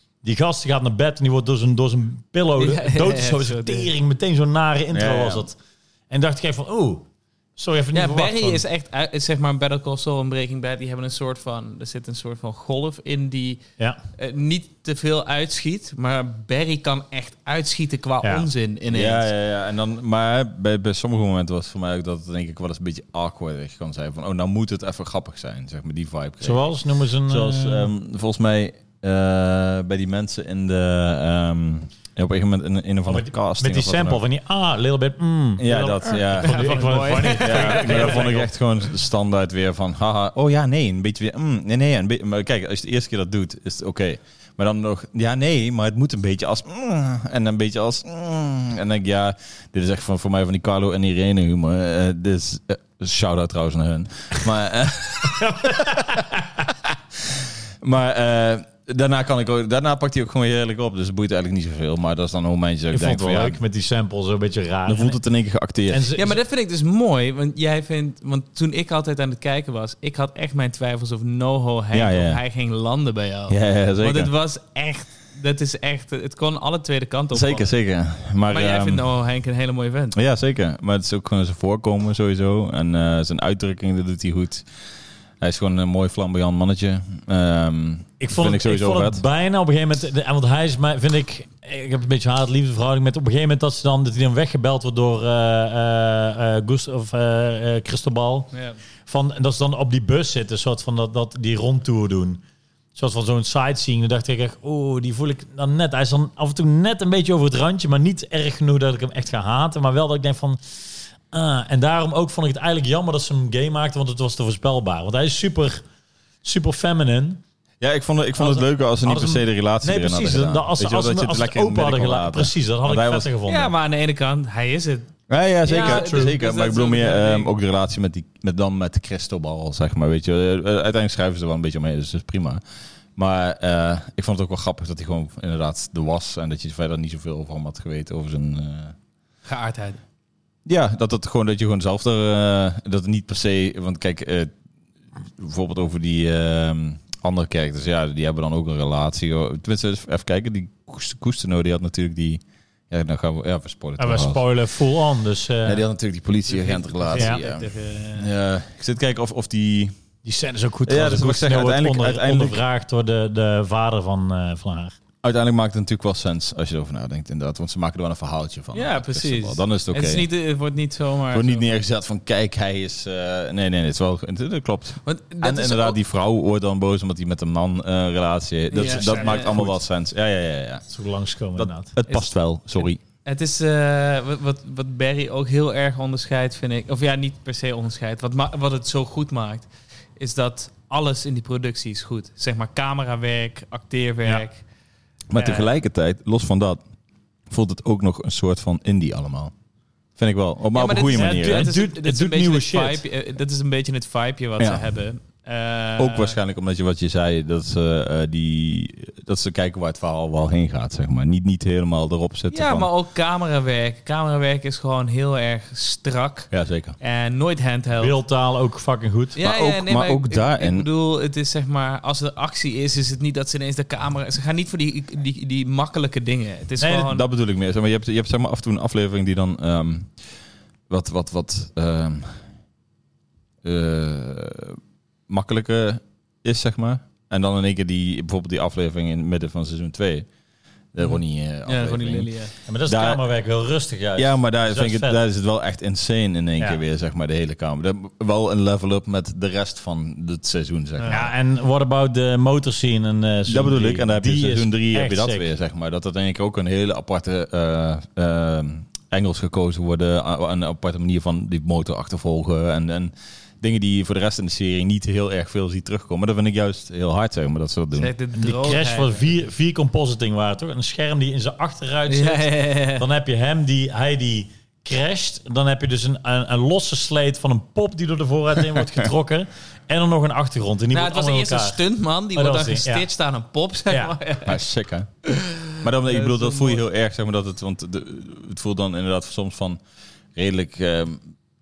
die gast die gaat naar bed en die wordt door zijn, door zijn pillow Ja, ja, ja, doodgeschoten. zo Zo'n ding. Tering, meteen zo'n nare intro Ja, ja. was dat. En dacht ik even van, oh, sorry, even niet Ja, verwacht Barry van- is echt, uit- is zeg maar, Better Call Saul en Breaking Bad, die hebben een soort van, er zit een soort van golf in die Ja, eh, niet te veel uitschiet. Maar Barry kan echt uitschieten qua Ja. onzin ineens. Ja, ja, ja. En dan, maar bij, bij sommige momenten was het voor mij ook dat het denk ik wel eens een beetje awkward kan zijn. Van, oh, nou moet het even grappig zijn, zeg maar, die vibe kreeg. zoals noemen ze een... Zoals eh, ehm, volgens mij eh, bij die mensen in de... ehm, op een gegeven moment in, in een van de met, casting. met die of wat dan sample ook. van die, ah, little bit, mm. Ja, little- dat, ja. Ik vond die- ik vond het Mooi. funny. Ja, maar dat vond ik Ja. echt gewoon standaard weer van, haha, oh ja, nee, een beetje weer, mm, nee, nee. Een beetje, maar kijk, als je de eerste keer dat doet, is het oké. Maar dan nog, ja, nee, maar het moet een beetje als, mm, en een beetje als, mm. en dan denk ik, ja, dit is echt van, voor mij van die Carlo en Irene humor. Eh, dit is, eh, shout-out trouwens naar hun. Maar, eh, maar eh, daarna kan ik ook, daarna pakt hij ook gewoon weer heerlijk op. Dus het boeit eigenlijk niet zoveel, maar dat is dan een momentje dat Ik ik, vond denk het van, wel ja, leuk met die sample, zo een beetje raar. dan voelt het in één keer geacteerd. En ze- Ja, maar dat vind ik dus mooi. Want jij vindt, want toen ik altijd aan het kijken was, ik had echt mijn twijfels of NoHo hij, Ja, ja. of hij ging landen bij jou. ja, ja, zeker. Want het was echt, dat is echt, het kon alle tweede kanten op. Zeker, zeker. Maar, Maar jij ehm, vindt NoHo Henk een hele mooie vent. nou- Ja, zeker. Maar het is ook gewoon zijn voorkomen sowieso. En eh, zijn uitdrukking, dat doet hij goed. Hij is gewoon een mooi flamboyant mannetje. Ehm, Ik vond, vind het, ik ik sowieso vond het vet. bijna op een gegeven moment. de- Want hij is mij, vind ik. Ik heb een beetje haat liefde verhouding met op een gegeven moment dat ze dan dat hij dan weggebeld wordt door eh eh, eh, Gust- of eh, eh, Cristobal. Ja. Van en dat ze dan op die bus zitten, een soort van dat, dat die rondtour doen. Zoals van zo'n sightseeing. Dan dacht ik echt, oeh, die voel ik dan net. Hij is dan af en toe net een beetje over het randje, maar niet erg genoeg dat ik hem echt ga haten. Maar wel dat ik denk van. Ah, en daarom ook vond ik het eigenlijk jammer dat ze hem gay maakten, want het was te voorspelbaar. Want hij is super, super feminine. ja, ik vond, het- ik vond het Als- leuker als ze niet als per se een- de relatie Nee, erin precies. hadden Dan, gedaan. als ze Weet je wel, als, dat als, je het lekker in open het hadden midden kon gelaten. laten. Precies, dat had Want ik hij vetter gevonden. ja, maar aan de ene kant, hij is het. Ja, ja, zeker. Ja, true. zeker. Dus maar ik bedoel dat is ook meer een ehm, ding. ook de relatie met, die, met dan met Cristobal, zeg maar. Weet je. Eh, eh, Uiteindelijk schrijven ze er wel een beetje mee, dus dat is prima. Maar eh, ik vond het ook wel grappig dat hij gewoon inderdaad er was. En dat je verder niet zoveel over hem had geweten. Over zijn... eh, Geaardheid. Ja, dat het gewoon dat je gewoon zelf er eh, dat het niet per se. Want kijk, eh, bijvoorbeeld over die ehm, andere characters, ja, die hebben dan ook een relatie. hoor. Tenminste, even kijken, die Koest- Koesteno, die had natuurlijk die. Ja, nou gaan we ja, we spoilen. En we het wel. spoilen full on, dus eh, Ja, die had natuurlijk die politieagentrelatie. Ja. Ja. Ja. Eh, ik zit kijken of, of die. die scène is ook goed. Ja, trouwens. dat wil ik zeggen, Koestino wordt uiteindelijk- onder, uiteindelijk- ondervraagd door de, de vader van, eh, van haar. uiteindelijk maakt het natuurlijk wel sens als je erover nadenkt, inderdaad. Want ze maken er wel een verhaaltje van. Ja, Het is precies. wel- Dan is het oké. Het, is niet, het wordt niet zomaar... Het wordt niet zo- neergezet van kijk, hij is... eh, nee, nee, nee, het is wel... het- Dat klopt. Want en dat is inderdaad, ook- die vrouw wordt dan boos omdat hij met een man eh, een relatie heeft. Dat, Ja, dat ja, maakt ja. allemaal Goed. wel sens. Ja, ja, ja. ja. Dat is ook langskomen Dat, inderdaad. het past wel, sorry. Het is eh, wat, wat, wat Barry ook heel erg onderscheidt, vind ik. Of ja, niet per se onderscheidt. Wat, ma- wat het zo goed maakt, is dat alles in die productie is goed. Zeg maar camerawerk, acteerwerk. Maar Ja. tegelijkertijd, los van dat, voelt het ook nog een soort van indie allemaal. Vind ik wel. Maar op een dit goede is- manier. ja, hè? het dit is- doet- dit het is doet een beetje nieuwe het vibe- eh, dat is een beetje het vibeje wat Ja. ze hebben. Eh, Ook waarschijnlijk omdat je wat je zei, dat ze, eh, die, dat ze kijken waar het verhaal wel heen gaat, zeg maar. Niet, niet helemaal erop zetten Ja, van... maar ook camerawerk. Camerawerk is gewoon heel erg strak. Ja, zeker. En nooit handheld. Beeldtaal ook fucking goed. Ja, Maar ja, ook- maar ook ik- ik, daarin- Ik bedoel, het is zeg maar, als er actie is, is het niet dat ze ineens de camera. Ze gaan niet voor die, die, die makkelijke dingen. Het is Nee, gewoon. Dat bedoel ik meer. Zeg maar, je hebt, je hebt zeg maar, af en toe een aflevering die dan ehm, wat, wat, wat ehm, eh, makkelijker is, zeg maar. En dan in één keer die, bijvoorbeeld die aflevering in het midden van seizoen 2. De Ronnie eh, Mhm. ja, gewoon die aflevering. Lily. ja. Ja, maar dat is Daar- kamerwerk heel rustig juist. Ja, maar daar, Dus dat vind ik is het, vet. daar is het wel echt insane in één Ja. keer weer, zeg maar, de hele kamer. Dat- Wel een level up met de rest van het seizoen, zeg maar. Ja, en what about de motor scene? En, eh, dat seizoen bedoel ik. drie? En dan heb je Die in seizoen is 3 heb echt je dat sick. weer, zeg maar. Dat er denk ik ook een hele aparte eh, eh, Engels gekozen worden. a- Een aparte manier van die motor achtervolgen. En, en dingen die je voor de rest in de serie niet heel erg veel ziet terugkomen. Maar dat vind ik juist heel hard, zeg maar, dat ze dat doen. Zeg, de En Die droogheid. crash van vier, vier compositing waren toch? Een scherm die in zijn achteruit zit. Ja, ja, ja, ja. Dan heb je hem die, hij die crasht. Dan heb je dus een, een, een losse sleet van een pop die door de vooruit in wordt getrokken. en dan nog een achtergrond. En die Nou, het wordt was allemaal eerst in een elkaar. stuntman, die Oh, dat wordt dan was die, ja. gestitcht aan een pop, zeg Ja. maar. Ja. Ja, sick hè. Maar dan, ik dat bedoel, dat is wel voel je heel erg, zeg maar, dat het, want de, het voelt dan inderdaad soms van redelijk ehm,